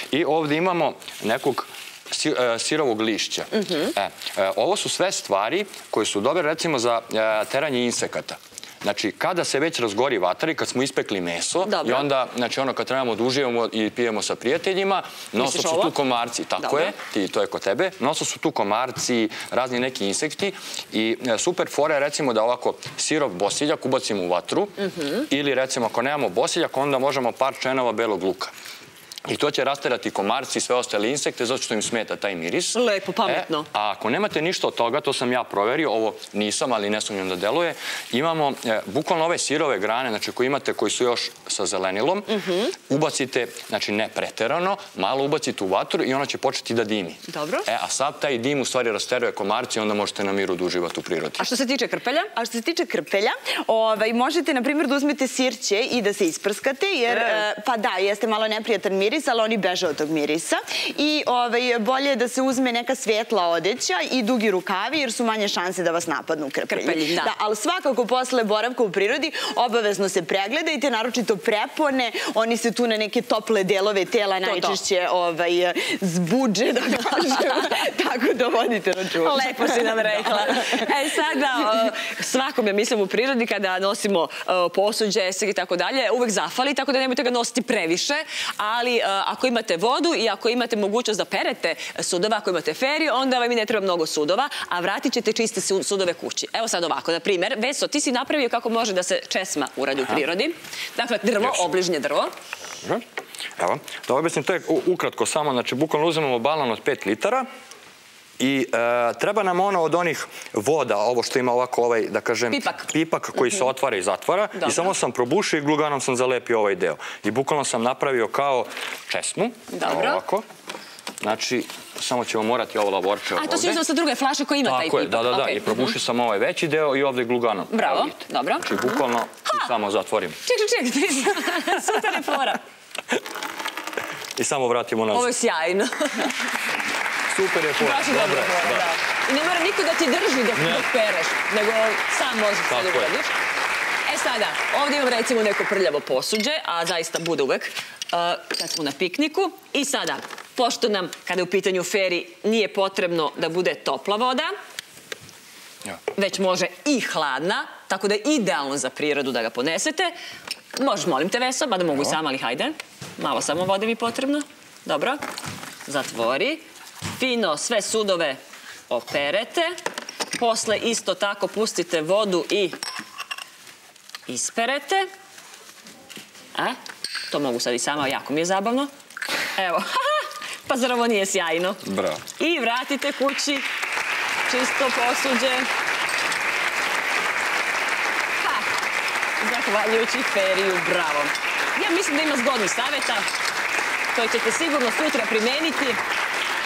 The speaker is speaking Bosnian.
I ovdje imamo nekog e, sirovog lišća. Mhm. E, e, ovo su sve stvari koje su dobre recimo za teranje insekata. Znači, kada se već razgori vatra i kad smo ispekli meso i onda, znači ono kad trebamo da uživamo i pijemo sa prijateljima, noso su tu komarci, tako je, ti, to je kod tebe, noso su tu komarci, razni neki insekti i e, super fora je recimo da ovako sirov bosiljak ubacimo u vatru mhm. ili recimo ako nemamo bosiljak, onda možemo par čenova belog luka. I to će rasterati komarci i sve ostale insekte, zato što im smeta taj miris. Lepo, pametno. E, a ako nemate ništa od toga, to sam ja proverio, ovo nisam, ali ne sumnjam da deluje, imamo e, bukvalno ove sirove grane, znači koje imate, koji su još sa zelenilom, Mhm. ubacite, znači ne preterano, malo ubacite u vatru i ona će početi da dimi. Dobro. E, a sad taj dim u stvari rasteruje komarci i onda možete na miru da uživate u prirodi. A što se tiče krpelja? A što se tiče krpelja, ovaj, možete, na primjer, da uzmete sirće i da se isprskate, jer, E. pa da, jeste malo neprijatan miris, ali oni beže od tog mirisa. I ovaj, bolje je da se uzme neka svetla odeća i dugi rukavi, jer su manje šanse da vas napadnu krpelji. Krpelji, da. ali svakako posle boravka u prirodi obavezno se pregledajte, naročito prepone, oni se tu na neke tople delove tela To, to. najčešće ovaj, zbuđe, da kažem, tako da vodite računa. Lepo si nam rekla. E sada, svakom je mislim u prirodi kada nosimo posuđe, eseg i tako dalje, uvek zafali, tako da nemojte ga nositi previše, ali uh, ako imate vodu i ako imate mogućnost da perete sudova, ako imate feriju, onda vam i ne treba mnogo sudova, a vratit ćete čiste su- sudove kući. Evo sad ovako, na primjer, Veso, ti si napravio kako može da se česma uradi u prirodi. Dakle, drvo, Još. obližnje drvo. Evo, da objasnim, to je ukratko samo, znači, bukvalno uzmemo balon od 5 litara i e, treba nam ono od onih voda, ovo što ima ovako ovaj, da kažem, Pipak. pipak koji se otvara i zatvara Dobro. i samo sam probušio i gluganom sam zalepio ovaj deo. I bukvalno sam napravio kao česmu, Dobro. ovako. Znači, samo ćemo morati ovo laborče A ovde. to se uzelo sa druge flaše koji ima taj Tako je, pipak. da, da, da. I probušio sam ovaj veći deo i ovde gluganom. Bravo, Evo dobro. Znači, bukvalno samo zatvorim. Čekaj, čekaj, super je fora. I samo vratimo nazad. Ovo je sjajno. Super je fora. Baš je Dobro je, fora, da. da. I ne mora niko da ti drži dok, pereš, nego sam možeš Tako da je. uradiš. E sada, ovdje imam recimo neko prljavo posuđe, a zaista bude uvek, uh, kad smo na pikniku. I sada, pošto nam, kada je u pitanju feri, nije potrebno da bude topla voda, Ja. već može i hladna, tako da je idealno za prirodu da ga ponesete. Možeš, molim te, Veso, mada mogu i sama, ali hajde. Malo samo vode mi potrebno. Dobro. Zatvori. Fino sve sudove operete. Posle isto tako pustite vodu i isperete. A? To mogu sad i sama, jako mi je zabavno. Evo, pa zar ovo nije sjajno? Bravo. I vratite kući čisto posuđe. Ha, zahvaljujući feriju, bravo. Ja mislim da ima zgodnih savjeta koje ćete sigurno sutra primeniti.